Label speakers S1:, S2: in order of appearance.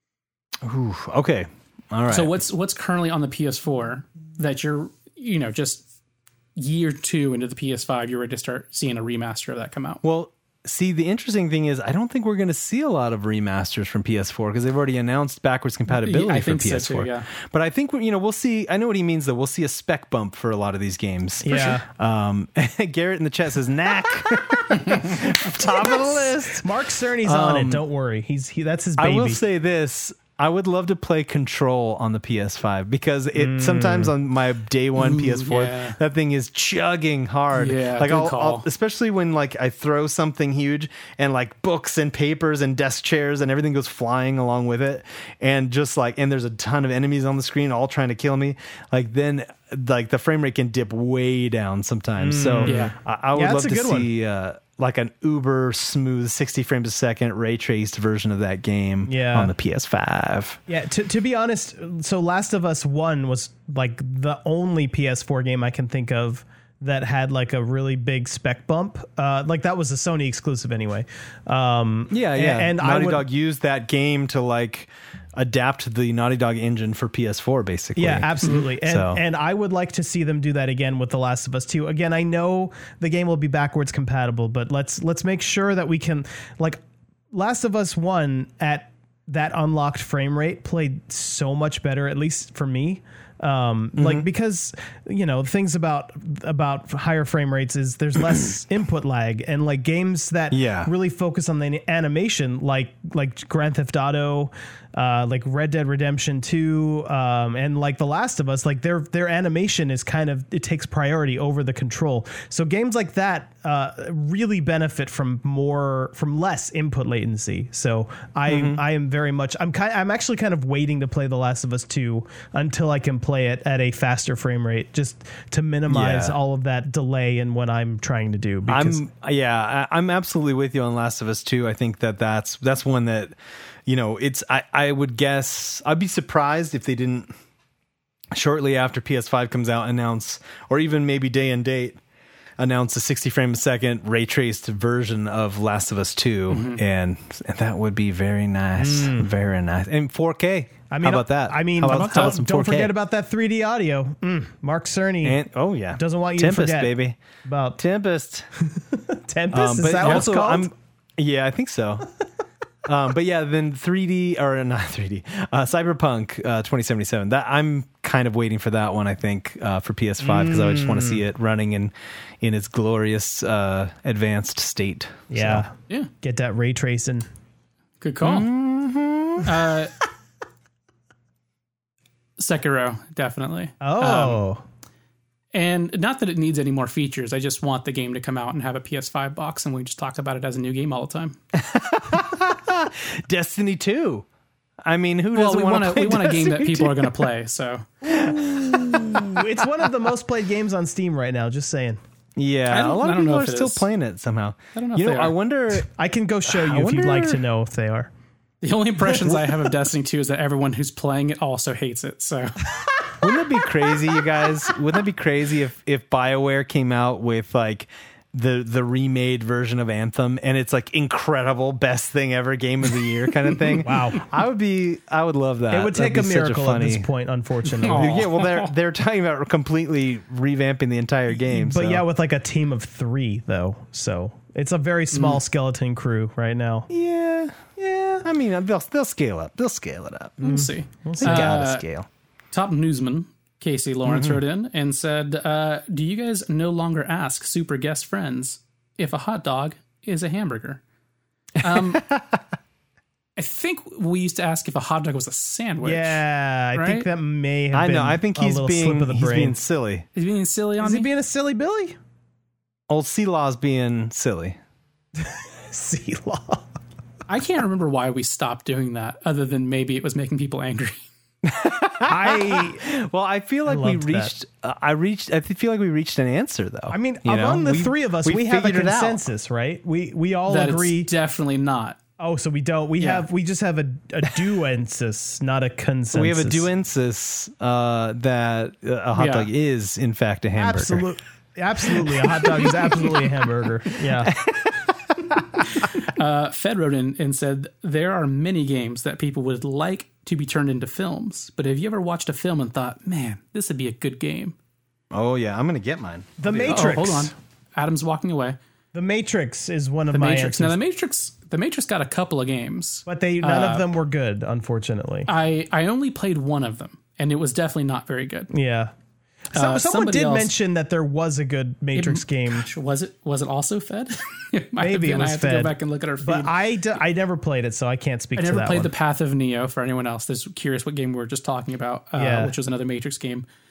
S1: Ooh, okay, all right.
S2: So what's what's currently on the PS4 that you're you know just year two into the PS5 you're ready to start seeing a remaster of that come out?
S1: well, see, the interesting thing is, I don't think we're going to see a lot of remasters from PS4 because they've already announced backwards compatibility
S2: Yeah, I
S1: for
S2: think so,
S1: PS4.
S2: too, yeah.
S1: But I think we, you know we'll see. I know what he means though. We'll see a spec bump for a lot of these games.
S3: Yeah.
S1: Um, Garrett in the chat says knack. Top of the list.
S3: Mark Cerny's on it. Don't worry, he's he. That's his
S1: Um, I
S3: baby.
S1: will say this. I would love to play Control on the PS5 because it sometimes on my day one PS4
S2: Mm. yeah.
S1: that thing is chugging hard.
S2: Yeah,
S1: like
S2: good
S1: I'll, I'll
S2: call.
S1: especially when like I throw something huge and like books and papers and desk chairs and everything goes flying along with it and just like and there's a ton of enemies on the screen all trying to kill me. Like then like the frame rate can dip way down sometimes. so
S2: Mm. yeah.
S1: I, I would
S3: Yeah,
S1: love
S3: that's
S1: to
S3: a good one.
S1: see uh, like an uber smooth 60 frames a second ray traced version of that game
S3: Yeah.
S1: on the PS5.
S3: Yeah, to, to be honest, so Last of Us 1 was like the only PS4 game I can think of that had like a really big spec bump. Uh, like that was a Sony exclusive anyway. Um, a- And,
S1: And, Naughty
S3: I would,
S1: Dog used that game to like adapt the Naughty Dog engine for PS4 basically.
S3: Yeah, absolutely. And
S1: So-
S3: and I would like to see them do that again with The Last of Us 2. Again, I know the game will be backwards compatible, but let's let's make sure that we can like Last of Us 1 at that unlocked frame rate played so much better, at least for me. Um,
S1: Mm-hmm.
S3: Like because you know things about about higher frame rates is there's less input lag and like games that
S1: Yeah.
S3: really focus on the animation like like Grand Theft Auto, uh, like Red Dead Redemption Two, um, and like The Last of Us. Like their their animation is kind of it takes priority over the control. So games like that uh, really benefit from more from less input latency. So I
S1: Mm-hmm.
S3: I am very much I'm kind I'm actually kind of waiting to play The Last of Us Two until I can play it at a faster frame rate just to minimize
S1: Yeah.
S3: all of that delay in what I'm trying to do. Because
S1: I'm yeah, I, I'm absolutely with you on Last of Us 2. I think that that's that's one that you know, it's I I would guess I'd be surprised if they didn't shortly after PS5 comes out announce or even maybe day and date announce a 60 frame a second ray traced version of Last of Us 2
S3: Mm-hmm.
S1: and, and that would be very nice, very nice. And 4K.
S3: Mm. I mean,
S1: how about that?
S3: I mean,
S1: how about, how about some
S3: don't, don't
S1: 4K?
S3: forget about that 3D audio. Mm, Mark Cerny
S1: and, oh yeah.
S3: doesn't want you
S1: Tempest,
S3: to forget
S1: baby.
S3: about
S1: Tempest.
S3: Tempest.
S1: Um,
S3: Is that what it's called?
S1: yeah, I think so. um, but yeah, then 3D or not 3D, uh, Cyberpunk uh, 2077. That I'm kind of waiting for that one. I think uh, for PS5 because I just want to see
S2: Mm.
S1: it running in in its glorious uh, advanced state.
S3: yeah,
S2: Yeah.
S3: get that ray tracing.
S2: Good call. Uh, Sekiro, definitely. Um,
S3: Oh,
S2: and not that it needs any more features. I just want the game to come out and have a PS5 box and we just talk about it as a new game all the time.
S1: Destiny 2. I mean, who
S2: Well,
S1: doesn't
S2: we
S1: want to?
S2: we want a game that people are going to play. So
S3: it's one of the most played games on Steam right now. Just saying,
S2: I
S1: Yeah, a
S2: don't-
S1: lot
S2: I
S1: of
S2: don't know
S1: people are
S2: if it
S1: still
S2: is.
S1: playing it somehow. I
S2: don't know if
S1: You know,
S2: they
S1: I
S2: are.
S1: wonder.
S3: I can go show you if
S1: wonder-
S3: you'd like to know if they are.
S2: the only impressions I have of Destiny 2 is that everyone who's playing it also hates it. So
S1: Wouldn't it be crazy, you guys? Wouldn't it be crazy if if Bioware came out with like the the remade version of Anthem and it's like incredible best thing ever game of the year kind of thing?
S3: Wow.
S1: I would be I would love that.
S3: It would take
S1: That'd
S3: a
S1: be such
S3: miracle at
S1: funny-
S3: this point, unfortunately.
S2: Aw.
S1: Yeah, well they're they're talking about completely revamping the entire game.
S3: But
S1: so.
S3: yeah, with like a team of three though, so it's a very small
S1: Mm.
S3: skeleton crew right now.
S1: yeah, yeah. I mean, they'll they'll scale up. They'll scale it up.
S2: Hmm. we'll see.
S1: They gotta
S2: Uh,
S1: scale.
S2: Top newsman Casey Lawrence
S3: Mm-hmm.
S2: wrote in and said, uh, "Do you guys no longer ask super guest friends if a hot dog is a hamburger?" Um, I think we used to ask if a hot dog was a sandwich.
S3: Yeah, I think
S2: Right?
S3: that may have
S1: I
S3: been
S1: know. I think
S3: a
S1: he's
S3: little
S1: being
S3: slip of the
S1: he's
S3: brain.
S1: being silly.
S2: is he being silly on
S3: Is he
S2: me.
S3: being a silly Billy?
S1: Old Sea Law's being silly.
S3: Sea law.
S2: I can't remember why we stopped doing that, other than maybe it was making people angry.
S3: I
S1: Well, I feel like we
S3: loved that.
S1: reached. Uh, I reached. I feel like we reached an answer, though.
S3: I mean,
S1: You know?
S3: among the three of us, we, have a
S1: figured it out.
S3: consensus, right? We we all
S2: that
S3: agree.
S2: it's definitely not.
S3: oh, so we don't. We have we just have a, a duensis, not a consensus.
S1: We have a duensis uh, that uh, a hot
S2: Yeah.
S1: dog is, in fact, a hamburger.
S3: Absolutely, absolutely. A hot dog is absolutely a hamburger. Yeah,
S2: Uh, Fed wrote in and said, There are many games that people would like to be turned into films, but have you ever watched a film and thought, man, this would be a good game?
S1: Oh yeah, I'm gonna get mine.
S3: The
S2: Oh,
S3: Matrix.
S2: hold on. Adam's walking away.
S3: The Matrix is one of
S2: The
S3: my
S2: Matrix. Now
S3: answers,
S2: the Matrix the Matrix got a couple of games.
S3: but they none
S2: Uh,
S3: of them were good, unfortunately.
S2: I, I only played one of them and it was definitely not very good.
S3: yeah. So,
S2: Uh,
S3: someone
S2: somebody
S3: did
S2: else-
S3: mention that there was a good Matrix game,
S2: Was it was it also Fed? It might have
S3: Maybe it
S2: been.
S3: was
S2: I have to
S3: Fed,
S2: go back and look at our feed.
S3: but I, d- I never played it, so I can't speak
S2: I
S3: to
S2: never
S3: that
S2: played
S3: one.
S2: the Path of Neo for anyone else. That's curious what game we were just talking about, uh,
S3: Yeah.
S2: which was another Matrix game